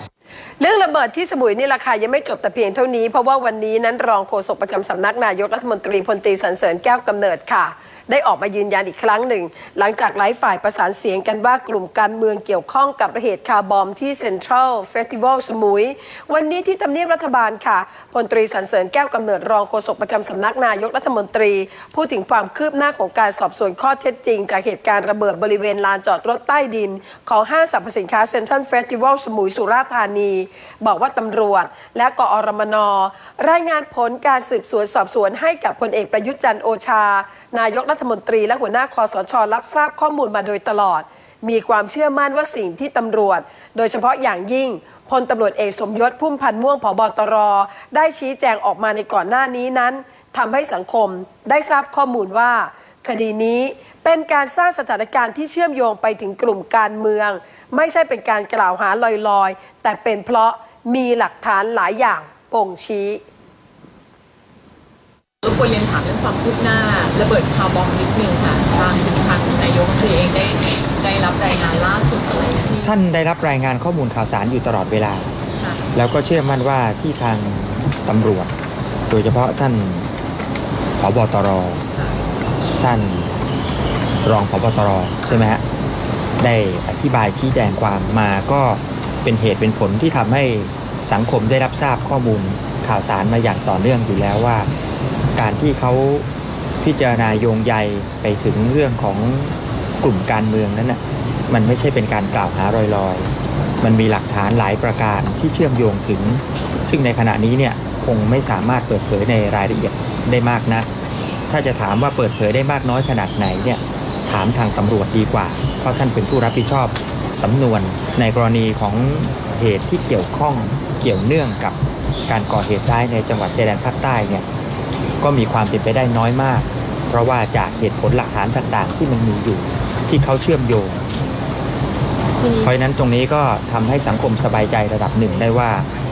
เรื่องระเบิดที่สมุยนี่ราคายังไม่จบแต่เพียงเท่านี้ เพราะว่าวันนี้นั้นรองโฆษกประจำสำนักนายกรัฐมนตรีพลตรีสันเสริญแก้วกำเนิดค่ะ ได้ออกมายืนยันอีกครั้งหนึ่ง หลังจากหลายฝ่ายประสานเสียงกันว่ากลุ่มการเมืองเกี่ยวข้องกับเหตุคาร์บอมที่เซ็นทรัลเฟสติวัลสมุย วันนี้ที่ทำเนียบรัฐบาลค่ะพลตรีสันเสริญแก้วกำเนิดรองโฆษกประจำสำนักนายกรัฐมนตรี พูดถึงความคืบหน้าของการสอบสวนข้อเท็จจริง จากเหตุการณ์ระเบิดบริเวณลานจอดรถใต้ดิน ของห้างสรรพสินค้าเซ็นทรัลเฟสติวัลสมุยสุราษฎร์ธานี บอกว่าตำรวจ และกอรมนรายงานผลการสืบสวนสอบสวนให้กับพลเอกประยุทธ์จันทร์โอชา นายกรัฐมนตรีและหัวหน้าคอสชรับทราบข้อมูลมาโดยตลอด มีความเชื่อมั่นว่าสิ่งที่ตำรวจ โดยเฉพาะอย่างยิ่งพลตำรวจเอกสมยศพุ่มพันธ์ม่วงผบตร ได้ชี้แจงออกมาในก่อนหน้านี้นั้นทำให้สังคมได้ทราบข้อมูลว่า คดีนี้เป็นการสร้างสถานการณ์ที่เชื่อมโยงไปถึงกลุ่มการเมือง ไม่ใช่เป็นการกล่าวหาลอยๆ แต่เป็นเพราะมีหลักฐานหลายอย่างบ่งชี้ รบกวนเรียนถามเรื่องความคืบหน้าระเบิดคาร์บอมนิดนึงค่ะทางทางนายกรัฐมนตรีเองได้ได้รับรายงานล่าสุดอะไรที่ท่านได้รับรายงานข้อมูลข่าวสารอยู่ตลอดเวลา ค่ะ แล้วก็เชื่อมั่นว่าที่ทางตำรวจ โดยเฉพาะท่านผบตรค่ะท่านรองผบตรใช่ไหมฮะได้อธิบายชี้แจงความมาก็เป็นเหตุเป็นผลที่ทำให้สังคมได้รับทราบข้อมูล ข่าวสารมาอย่างต่อเนื่องอยู่แล้วว่า การที่เขาพิจารณาโยงใยไปถึงเรื่องของกลุ่มการเมืองนั้นนะมันไม่ใช่เป็นการกล่าวหาลอยๆ มันมีหลักฐานหลายประการที่เชื่อมโยงถึง ซึ่งในขณะนี้เนี่ยคงไม่สามารถเปิดเผยในรายละเอียดได้มากนัก ถ้าจะถามว่าเปิดเผยได้มากน้อยขนาดไหนเนี่ยถามทางตำรวจดีกว่า เพราะท่านเป็นผู้รับผิดชอบสำนวนในกรณีของเหตุที่เกี่ยวข้องเกี่ยวเนื่องกับ การก่อเหตุร้ายในจังหวัดชายแดนภาคใต้เนี่ยก็มีความเป็นไปได้น้อยมาก เพราะว่าจากเหตุผลหลักฐานต่างๆ ที่มันมีอยู่ที่เขาเชื่อมโยง เพราะนั้นตรงนี้ก็ทำให้สังคมสบายใจระดับหนึ่งได้ว่า